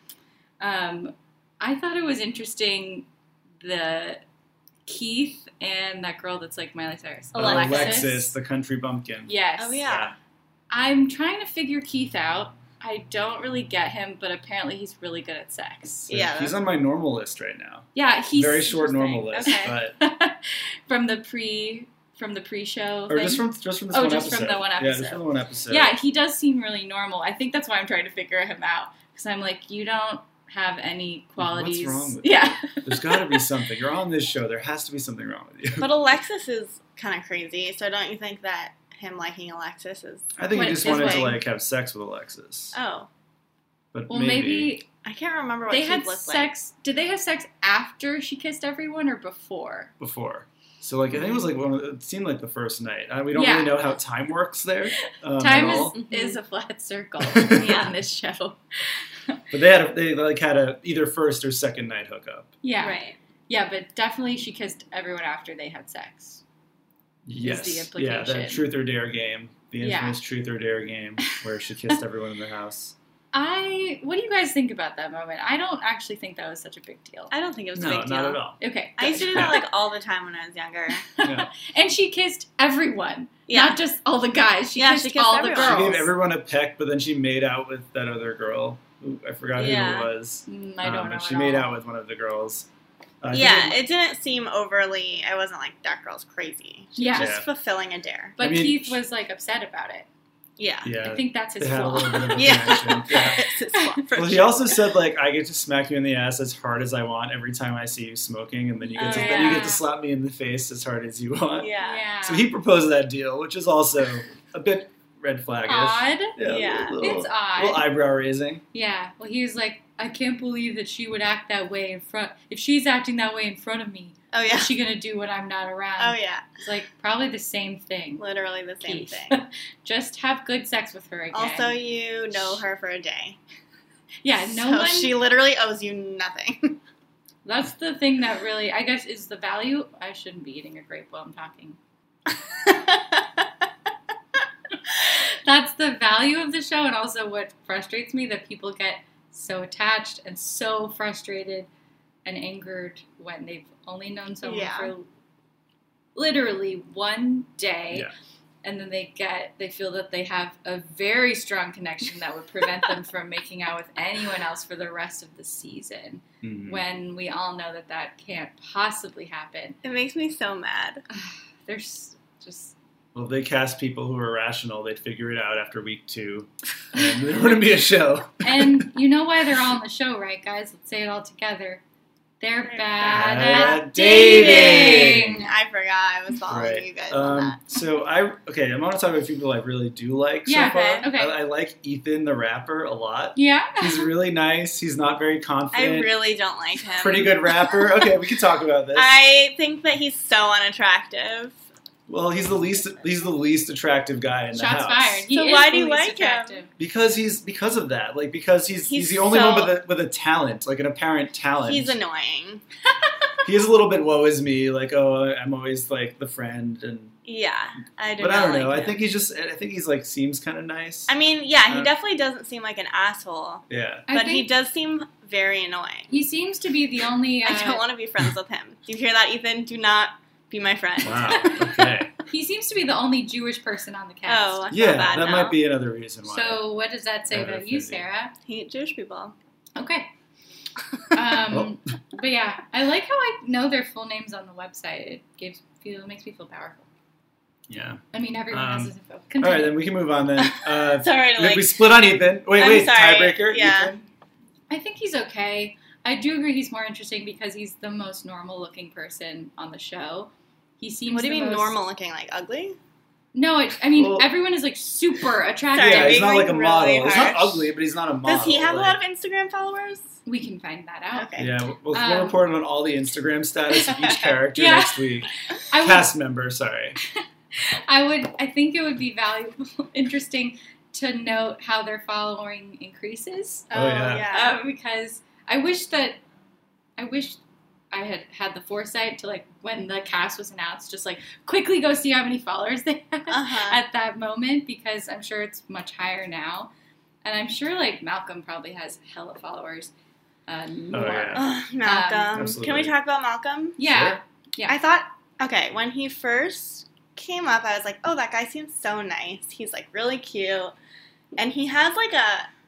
Um, I thought it was interesting the Keith and that girl that's like Miley Cyrus. Uh, the country bumpkin. Yes. Oh yeah. I'm trying to figure Keith out. I don't really get him, but apparently he's really good at sex. So Yeah. He's on my normal list right now. Yeah, he's Very short normal list, Okay. but from the pre from the pre-show or thing. just from just from this Oh, one just from episode. the one Yeah, just episode. from the one episode. yeah he does seem really normal i think that's why i'm trying to figure him out because i'm like you don't have any qualities wrong with yeah There's got to be something. You're on this show. There has to be something wrong with you. But Alexis is kind of crazy, so don't you think that him liking Alexis is? I think What, he just his wanted to way? like have sex with Alexis. Oh, But well maybe, I can't remember what they she had looked sex did they have sex after she kissed everyone or before before. So like I think it was like one. Of, the- it seemed like the first night. Uh, we don't Yeah. really know how time works there. Um, time at is, all. Mm-hmm. is a flat circle yeah, on this show But they had a, they like had a either first or second night hookup. yeah like. Right. yeah but definitely she kissed everyone after they had sex Yes. Yeah, implication. that truth or dare game. The Yeah. infamous truth or dare game where she kissed everyone in the house. i what do you guys think about that moment i don't actually think that was such a big deal I don't think it was No, a big not deal. at all. okay I used to do Yeah. that like all the time when I was younger. Yeah. and she kissed everyone Yeah. Not just all the guys. She Yeah, kissed, she kissed all the everyone. girls. She gave everyone a peck, but then she made out with that other girl. Who, I forgot Yeah. who it was. Mm, I don't Um, know. But she at made all. out with one of the girls. Uh, I think yeah, it- it didn't seem overly. I wasn't like that girl's crazy. She was Yeah. just Yeah. fulfilling a dare. But I mean- Keith was like upset about it. Yeah, yeah. I think that's his they had a flaw. little bit of a Yeah. connection. yeah. It's his fault, for Well, he sure. also said like I get to smack you in the ass as hard as I want every time I see you smoking, and then you get Oh, to then you yeah. get to slap me in the face as hard as you want. yeah. So he proposed that deal, which is also a bit red flaggish. odd. a Yeah, little, It's little odd. eyebrow raising. Yeah. Well, he was like, I can't believe that she would act that way in front. If she's acting that way in front of me, Oh yeah. is she gonna do when I'm not around? Oh yeah. It's like probably the same thing. Literally the same Keith. thing. Just have good sex with her again. Also, you know her for a day. yeah, no so one. she literally owes you nothing. That's the thing that really, I guess, is the value. I shouldn't be eating a grape while I'm talking. That's the value of the show, and also what frustrates me that people get so attached and so frustrated and angered when they've only known someone Yeah. for literally one day. Yeah. And then they get, they feel that they have a very strong connection that would prevent them from making out with anyone else for the rest of the season. Mm. when we all know that that can't possibly happen. it makes me so mad. There's just Well, if they cast people who are rational, they'd figure it out after week two, and there wouldn't be a show. and you know why they're all on the show, right, guys? Let's say it all together. They're They're bad bad, at at dating. dating. I forgot I was following you guys on Um, that. so I okay. I'm going to talk about people I really do like. Yeah, so far. okay, okay. I, I like Ethan the rapper a lot. Yeah. He's really nice. He's not very I confident. really don't like him. Pretty good rapper. Okay, we can talk about this. I think that he's so unattractive. well, he's the least he's the least attractive guy in the Shots house. fired. He So is why do the you least like him? attractive. Because he's because of that. Like because he's he's, He's the only so- one with a with a talent, like an apparent talent. He's annoying. he is a little bit woe is me, like, oh I'm always like the friend and Yeah, I do but I not don't know. like I him. think he's just I think he's like seems kinda nice. I mean, yeah, he Uh, definitely doesn't seem like an asshole, yeah. I but think he does seem very annoying. He seems to be the only. Uh, I don't want to be friends with him. Do you hear that, Ethan? Do not be my friend. Wow. Okay. he seems to be the only Jewish person on the cast. Oh, I feel yeah, bad that now. might be another reason why. So what does that say Never about you, offended. Sarah? hate Jewish people. Okay. Um, but yeah, I like how I know their full names on the website. It gives feel makes me feel powerful. yeah. I mean, everyone has Um, this info. All right, Continue. then we can move on then. Uh, Sorry to if like. we split on Ethan. Wait, I'm wait, sorry. tiebreaker. Yeah. Ethan? I think he's okay. I do agree he's more interesting because he's the most normal looking person on the show. He seems. What do you the mean most- normal looking? Like ugly? No, it, I mean Well- everyone is like super attractive. Sorry, yeah, he's being, not like, like a model. really He's not harsh. ugly, but he's not a model. Does he have a like- lot of Instagram followers? We can find that out. Okay. Yeah, we'll, we'll Um, report on all the Instagram status of each character Yeah. next week. I would Cast member, sorry. I would. I think it would be valuable, interesting to note how their following increases. Oh, yeah. Uh, because I wish that I wish I had had the foresight to like when the cast was announced, just like quickly go see how many followers they had Uh-huh. at that moment because I'm sure it's much higher now, and I'm sure like Malcolm probably has hella followers. Uh, more. Oh, yeah. Ugh, Malcolm. Can we Um, Absolutely. talk about Malcolm? Yeah. Sure. Yeah. I thought, okay, when he first came up, I was like, oh, that guy seems so nice. He's like really cute. And he has like a,